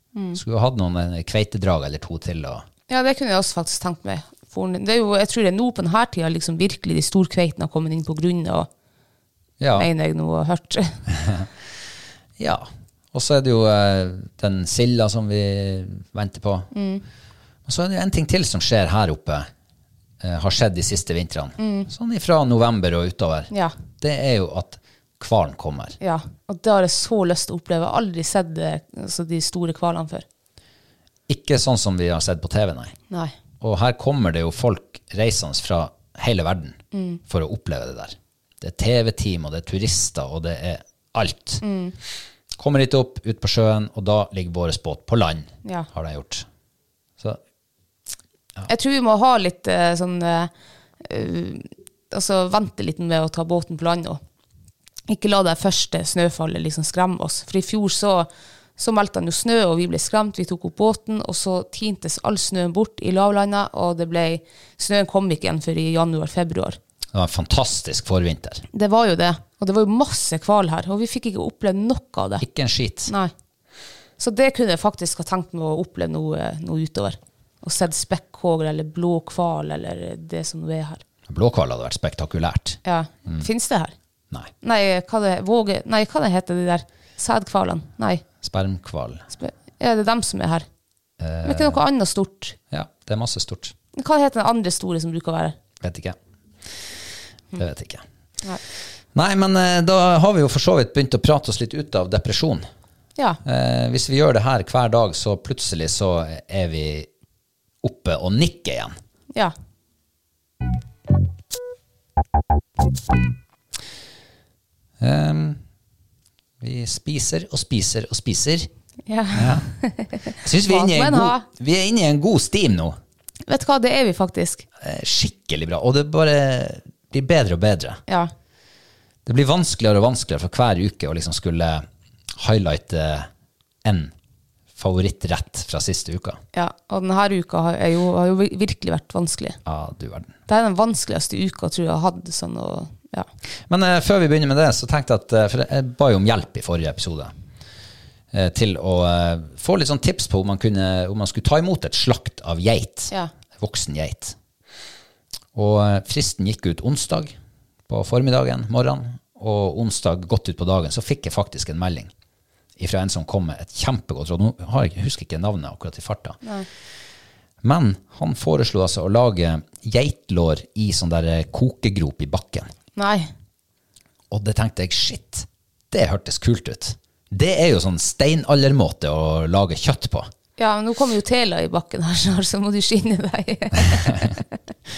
Skulle jo hatt noen eh, kveitedrag eller to til. Og, ja, det kunne jeg også faktisk tenkt meg. For det er jo, jeg tror det er nå på denne tida liksom virkelig de storkveitene har kommet inn på grunnet, og ja. mener jeg nå har hørt. Ja. Og så er det jo eh, den silda som vi venter på. Mm. Og så er det jo en ting til som skjer her oppe, eh, har skjedd de siste vintrene. Sånn ifra november og utover. Mm. Ja. Det er jo at hvalen kommer. Ja, og det har jeg så lyst til å oppleve. Jeg har aldri sett eh, altså, de store hvalene før. Ikke sånn som vi har sett på TV, nei. Nei. Og her kommer det jo folk reisende fra hele verden Mm. for å oppleve det der. Det er TV-team, og det er turister, og det er alt. Mm. Kommer hit opp, ut på sjøen, og da ligger vår båt på land, Ja. har de gjort. Så Jeg tror vi må ha litt eh, sånn eh, eh, Altså vente litt med å ta båten på land nå. Ikke la det første snøfallet liksom skremme oss. For i fjor så, så meldte han jo snø, og vi ble skremt. Vi tok opp båten, og så tintes all snøen bort i lavlandet, og det ble, snøen kom ikke igjen før i januar-februar. Det var en fantastisk forvinter. Det var jo det. Og det var jo masse hval her, og vi fikk ikke opplevd noe av det. Ikke en skit. Nei. Så det kunne jeg faktisk ha tenkt meg å oppleve noe, noe utover. Og sett spekkhoger eller blå hval eller det som nå er her. Blåkval hadde vært spektakulært. Ja. Fins det her? Nei. Nei, hva det, våge, nei, hva det heter de der sædhvalene? Nei. Spermkval. Spe, er det dem som er her? Men ikke noe annet stort? Ja, det er masse stort. Hva heter den andre store som bruker å være her? Vet ikke. Det vet ikke. Mm. Nei. Nei, men eh, da har vi jo for så vidt begynt å prate oss litt ut av depresjon. Ja. Eh, hvis vi gjør det her hver dag, så plutselig så er vi oppe og nikker igjen. ja. Ehm, vi spiser og spiser og spiser. ja. Jeg synes vi, er inne i Hva skal en en ha? god- vi er inne i en god stim nå. Vet du hva, det er vi faktisk. Eh, Skikkelig bra. Og det bare blir bedre og bedre. Ja. Det blir vanskeligere og vanskeligere for hver uke å liksom skulle highlighte en favorittrett fra siste uka. ja. Og denne uka har, er jo, har jo virkelig vært vanskelig. Ja, du verden. Det er den vanskeligste uka tror jeg jeg har hatt. Sånn, og, ja. Men eh, før vi begynner med det, så tenkte jeg at eh, For jeg ba jo om hjelp i forrige episode. Eh, til å eh, få litt sånn tips på om man, kunne, om man skulle ta imot et slakt av geit. Ja. Voksen geit. Og eh, fristen gikk ut onsdag på formiddagen, morgenen. Og onsdag godt utpå dagen så fikk jeg faktisk en melding fra en som kom med et kjempegodt råd. Nå har jeg, ikke- husker jeg ikke navnet akkurat i farta. Men han foreslo altså å lage geitlår i sånn der eh, kokegrop i bakken. Nei. Og det tenkte jeg, shit, det hørtes kult ut. Det er jo sånn steinaldermåte å lage kjøtt på. Ja, men nå kommer jo tela i bakken her snart, så må du skynde deg.